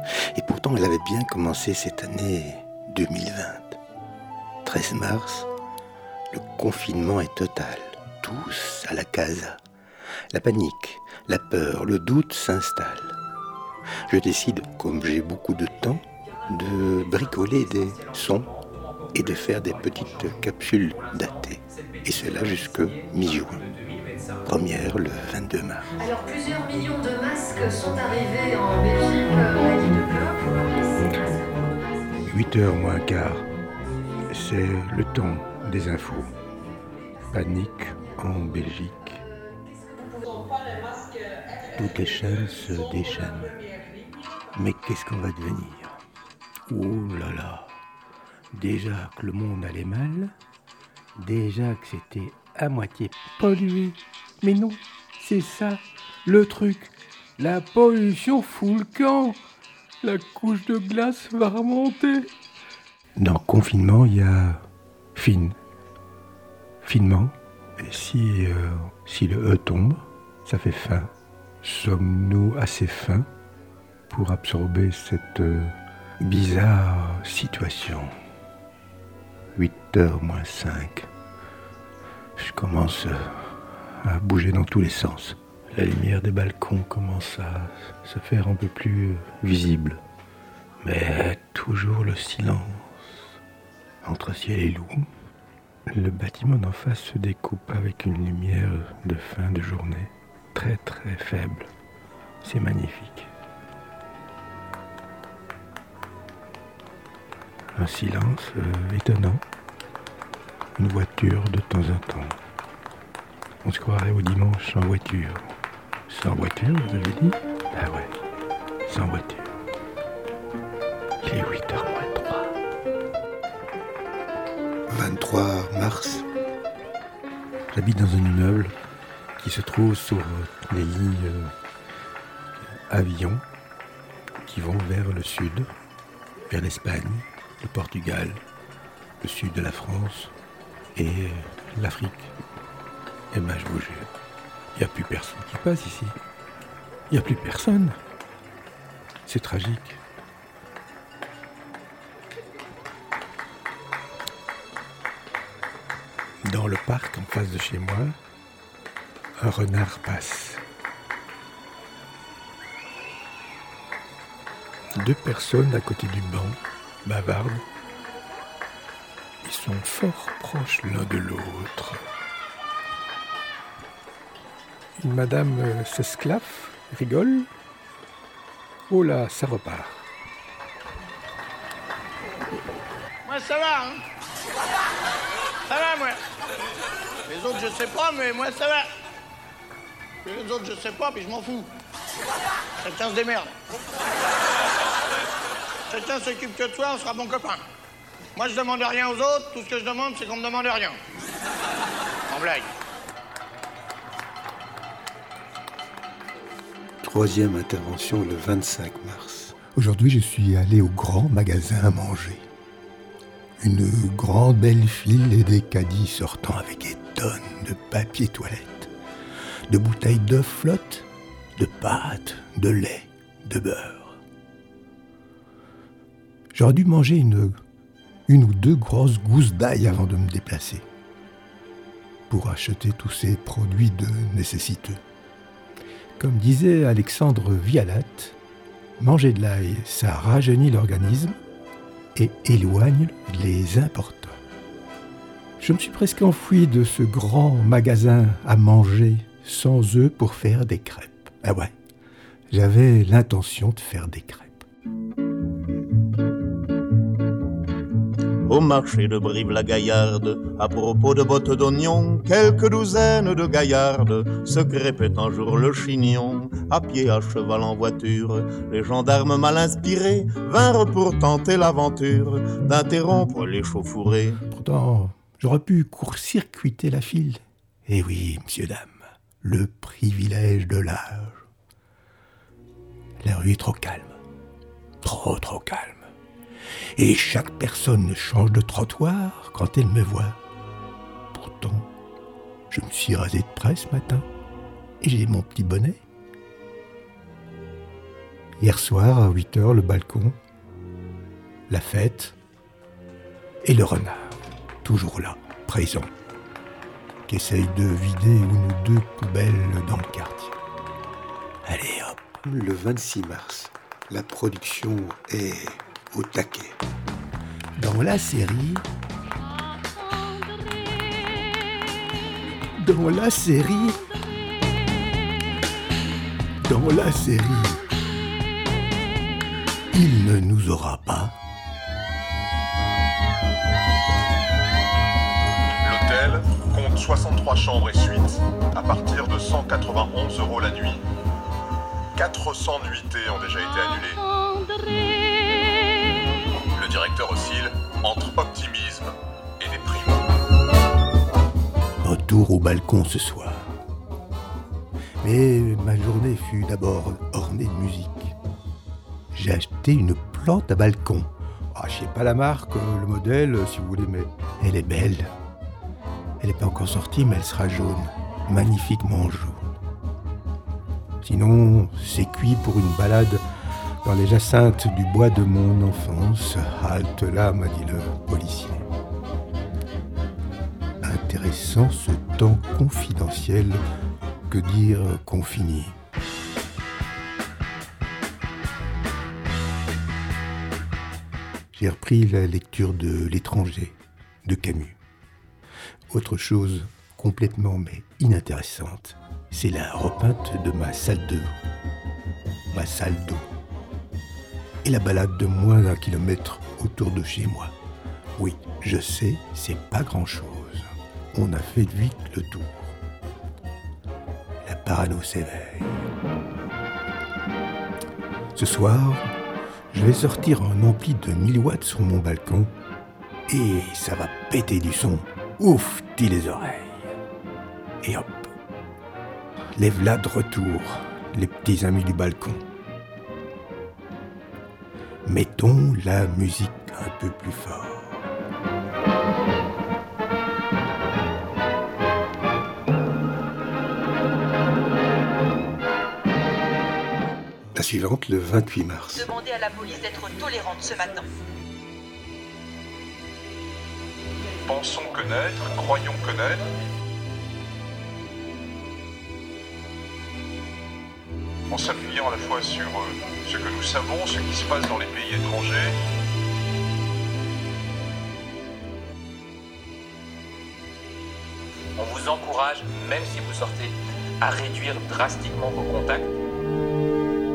et pourtant, elle avait bien commencé cette année 2020. 13 mars, le confinement est total. Tous à la casa. La panique, la peur, le doute s'installent. Je décide, comme j'ai beaucoup de temps, de bricoler des sons et de faire des petites capsules datées. Et cela jusque mi-juin. Première le 22 mars. Alors plusieurs millions de masques sont arrivés en Belgique, de 8h moins quart, c'est le temps des infos. Panique en Belgique. Toutes les chaînes se déchaînent. Mais qu'est-ce qu'on va devenir? Oh là là Déjà que le monde allait mal, déjà que c'était à moitié pollué. Mais non, c'est ça, le truc. La pollution fout le camp. La couche de glace va remonter. Dans confinement, il y a fine. Finement. Et si, euh, si le E tombe, ça fait fin. Sommes-nous assez fins pour absorber cette euh, bizarre situation? 8h moins 5. Je commence à bouger dans tous les sens. La lumière des balcons commence à se faire un peu plus visible. Mais toujours le silence entre ciel et loup. Le bâtiment d'en face se découpe avec une lumière de fin de journée très très faible. C'est magnifique. Un silence euh, étonnant. Une voiture de temps en temps. On se croirait au dimanche sans voiture. Sans voiture, vous avez dit? Ah ouais, sans voiture. Les 8h moins 3. 23 mars. J'habite dans un immeuble qui se trouve sur les lignes euh, avions qui vont vers le sud, vers l'Espagne, le Portugal, le sud de la France et l'Afrique. Et ben je vous il n'y a plus personne qui passe ici. Il n'y a plus personne. C'est tragique. Dans le parc en face de chez moi, un renard passe. Deux personnes à côté du banc bavardent. Fort proches l'un de l'autre. Madame euh, s'esclave, rigole. Oh là, ça repart. Moi, ça va, hein? Ça va, moi? Les autres, je sais pas, mais moi, ça va. Les autres, je sais pas, puis je m'en fous. Chacun se démerde. Chacun s'occupe que de toi, on sera bon copain. Moi, je demande rien aux autres. Tout ce que je demande, c'est qu'on me demande rien. En blague. Troisième intervention le 25 mars. Aujourd'hui, je suis allé au grand magasin à manger. Une grande belle file et des caddies sortant avec des tonnes de papier toilette, de bouteilles d'œufs flotte, de pâtes, de lait, de beurre. J'aurais dû manger une, une ou deux grosses gousses d'ail avant de me déplacer pour acheter tous ces produits de nécessiteux. Comme disait Alexandre Vialat, manger de l'ail, ça rajeunit l'organisme et éloigne les importants. Je me suis presque enfoui de ce grand magasin à manger sans œufs pour faire des crêpes. Ah ouais, j'avais l'intention de faire des crêpes. Au marché de Brive-la-Gaillarde, à propos de bottes d'oignons, quelques douzaines de gaillardes se crêpaient un jour le chignon, à pied, à cheval, en voiture. Les gendarmes mal inspirés vinrent pour tenter l'aventure d'interrompre les chauffourées. Pourtant, j'aurais pu court-circuiter la file. Eh oui, monsieur, dame, le privilège de l'âge. La rue est trop calme. Trop, trop calme et chaque personne change de trottoir quand elle me voit. Pourtant, je me suis rasé de près ce matin et j'ai mon petit bonnet. Hier soir, à 8 heures, le balcon, la fête et le renard, toujours là, présent, qui essaye de vider une ou deux poubelles dans le quartier. Allez hop, le 26 mars, la production est au taquet. Dans la série, dans la série, dans la série, il ne nous aura pas. L'hôtel compte 63 chambres et suites à partir de 191 euros la nuit. 400 nuitées ont déjà été annulées. Directeur oscille entre optimisme et déprime. Retour au balcon ce soir. Mais ma journée fut d'abord ornée de musique. J'ai acheté une plante à balcon. Ah, je sais pas la marque, le modèle, si vous voulez, mais elle est belle. Elle n'est pas encore sortie, mais elle sera jaune. Magnifiquement jaune. Sinon, c'est cuit pour une balade dans les jacinthes du bois de mon enfance. Halte là, m'a dit le policier. Intéressant ce temps confidentiel, que dire confini. J'ai repris la lecture de L'étranger de Camus. Autre chose complètement mais inintéressante, c'est la repeinte de ma salle de ma salle d'eau et la balade de moins d'un kilomètre autour de chez moi. Oui, je sais, c'est pas grand-chose. On a fait vite le tour. La parano s'éveille. Ce soir, je vais sortir un ampli de 1000 watts sur mon balcon et ça va péter du son. Ouf, dit les oreilles. Et hop, lève-la de retour, les petits amis du balcon. Mettons la musique un peu plus fort. La suivante, le 28 mars. Demandez à la police d'être tolérante ce matin. Pensons connaître, croyons connaître. En s'appuyant à la fois sur euh, ce que nous savons, ce qui se passe dans les pays étrangers, On vous encourage, même si vous sortez, à réduire drastiquement vos contacts.